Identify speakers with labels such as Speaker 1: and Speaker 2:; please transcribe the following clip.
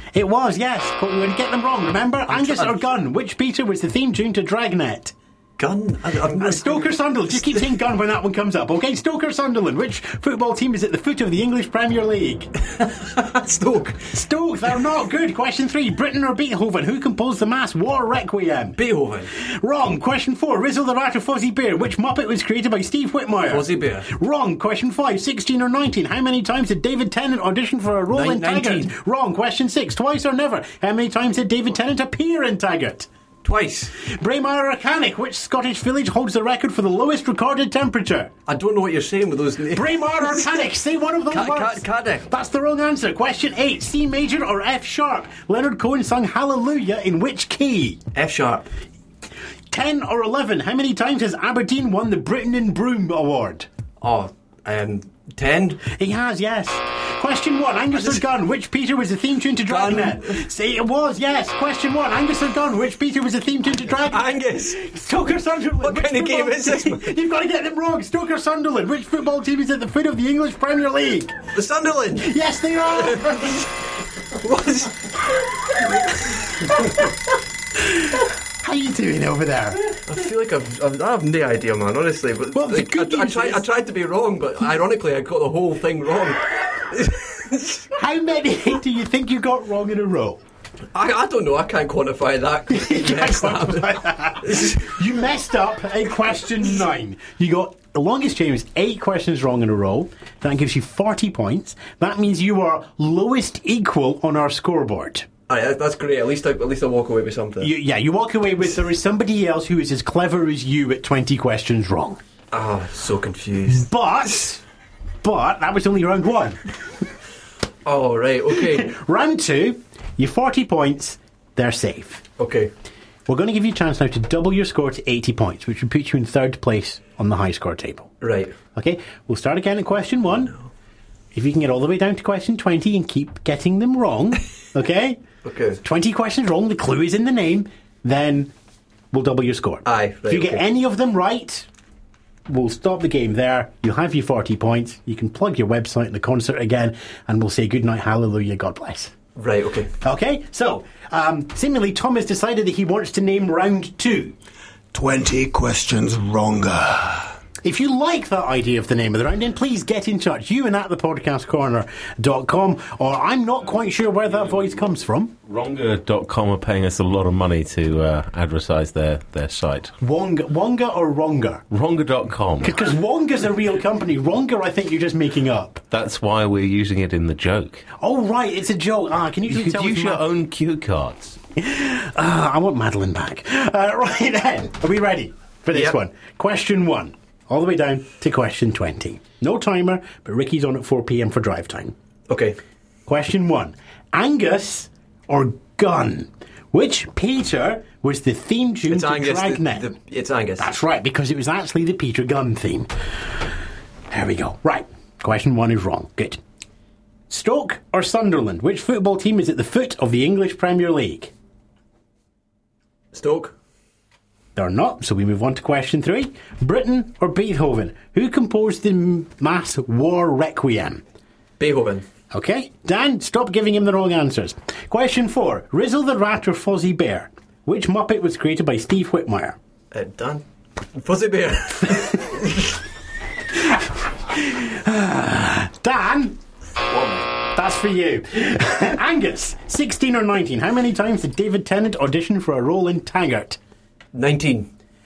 Speaker 1: It was, yes, but we would get them wrong, remember? Angus
Speaker 2: trying-
Speaker 1: or Gunn, which Peter was the theme tune to Dragnet?
Speaker 2: Gun. I, I'm,
Speaker 1: Uh, Stoker Sunderland, just keep saying Gunn when that one comes up, okay? Stoker Sunderland, which football team is at the foot of the English Premier League?
Speaker 2: Stoke.
Speaker 1: Stoke, they're not good. Question three, Britain or Beethoven, who composed the mass War Requiem?
Speaker 2: Beethoven.
Speaker 1: Wrong. Question four. Rizzle the Rat or Fozzie Bear? Which Muppet was created by Steve Whitmire?
Speaker 2: Fozzie Bear.
Speaker 1: Wrong. Question five. 16 or 19. How many times did David Tennant audition for a role
Speaker 2: Nin-
Speaker 1: in Taggart?
Speaker 2: 19.
Speaker 1: Wrong. Question six. Twice or never. How many times did David Tennant appear in Taggart?
Speaker 2: Twice.
Speaker 1: Braemar Arcanic, which Scottish village holds the record for the lowest recorded temperature?
Speaker 2: I don't know what you're saying with those names.
Speaker 1: Braemar Arcanic, say one of those
Speaker 2: Ca- Ca-
Speaker 1: words.
Speaker 2: Cardiff.
Speaker 1: That's the wrong answer. Question 8, C major or F sharp? Leonard Cohen sung Hallelujah in which key?
Speaker 2: F sharp.
Speaker 1: 10 or 11, how many times has Aberdeen won the Britain in Broom Award?
Speaker 2: Oh, um, 10.
Speaker 1: He has, yes. Question one, Angus the Gun, which Peter was the theme tune to Dragnet? See, it was, yes. Question one, Angus the Gun, which Peter was the theme tune to Dragnet?
Speaker 2: Angus.
Speaker 1: Stoker Sunderland.
Speaker 2: What
Speaker 1: which
Speaker 2: kind of game
Speaker 1: football
Speaker 2: is this,
Speaker 1: team-
Speaker 2: man?
Speaker 1: You've got to get them wrong. Stoker Sunderland, which football team is at the foot of the English Premier League?
Speaker 2: The Sunderland.
Speaker 1: Yes, they are.
Speaker 2: What is.
Speaker 1: How you doing over there?
Speaker 2: I feel like I've, I've, I have no idea, man, honestly. But
Speaker 1: Well, the
Speaker 2: like,
Speaker 1: good
Speaker 2: I, I,
Speaker 1: news
Speaker 2: tried,
Speaker 1: is-
Speaker 2: I tried to be wrong, but ironically, I got the whole thing wrong.
Speaker 1: How many do you think you got wrong in a row?
Speaker 2: I, I don't know. I can't quantify that. Next time.
Speaker 1: you messed up at question nine. You got the longest chain was eight questions wrong in a row. That gives you 40 points. That means you are lowest equal on our scoreboard.
Speaker 2: Aye, that- that's great. At least I, at least I walk away with something.
Speaker 1: You, yeah, you walk away with there is somebody else who is as clever as you at 20 questions wrong.
Speaker 2: Ah, so confused.
Speaker 1: But, but that was only round one.
Speaker 2: Oh right, okay,
Speaker 1: round two, you 40 points, they're safe.
Speaker 2: okay.
Speaker 1: We're going to give you a chance now to double your score to 80 points, which would put you in third place on the high score table.
Speaker 2: Right.
Speaker 1: Okay, we'll start again at question one. If you can get all the way down to question 20 and keep getting them wrong, okay?
Speaker 2: Okay.
Speaker 1: 20 questions wrong, the clue is in the name, then we'll double your score.
Speaker 2: Aye,
Speaker 1: if
Speaker 2: right,
Speaker 1: you get
Speaker 2: okay.
Speaker 1: any of them right, we'll stop the game there. You'll have your 40 points. You can plug your website and the concert again, and we'll say goodnight, hallelujah, God bless.
Speaker 2: Right, okay.
Speaker 1: Okay, so um, seemingly Tom has decided that he wants to name round two.
Speaker 3: 20 questions wronger.
Speaker 1: If you like that idea of the name of the round, then please get in touch. You and at the podcastcorner.com, or I'm not quite sure where that voice comes from.
Speaker 4: Ronga.com are paying us a lot of money to uh, advertise their, their site.
Speaker 1: Wonga, Wonga or Wronga?
Speaker 4: Ronga.com.
Speaker 1: Because Wonga's a real company. Wronga, I think you're just making up.
Speaker 4: That's why we're using it in the joke.
Speaker 1: Oh, right, it's a joke. Ah, can you,
Speaker 4: You
Speaker 1: just
Speaker 4: could
Speaker 1: tell
Speaker 4: use
Speaker 1: us
Speaker 4: your
Speaker 1: Ma-
Speaker 4: own cue cards.
Speaker 1: Ah, I want Madeline back. Uh, right then, are we ready for this
Speaker 2: Yep.
Speaker 1: one? Question one, all the way down to question 20. No timer, but Ricky's on at 4 pm for drive time.
Speaker 2: Okay.
Speaker 1: Question one Angus or Gun? Which Peter was the theme tune
Speaker 2: It's
Speaker 1: to
Speaker 2: Angus. the-
Speaker 1: Dragnet?
Speaker 2: the- it's Angus.
Speaker 1: That's right, because it was actually the Peter Gunn theme. There we go. Right. Question one is wrong. Good. Stoke or Sunderland? Which football team is at the foot of the English Premier League?
Speaker 2: Stoke.
Speaker 1: They're not, so we move on to question three. Britain or Beethoven? Who composed the m- mass war requiem?
Speaker 2: Beethoven.
Speaker 1: Okay, Dan, stop giving him the wrong answers. Question four Rizzle the Rat or Fozzie Bear? Which Muppet was created by Steve Whitmire?
Speaker 2: Uh, Dan. Fuzzy Bear.
Speaker 1: Dan! That's for you. Angus, 16 or 19, how many times did David Tennant audition for a role in Taggart?
Speaker 2: Nineteen.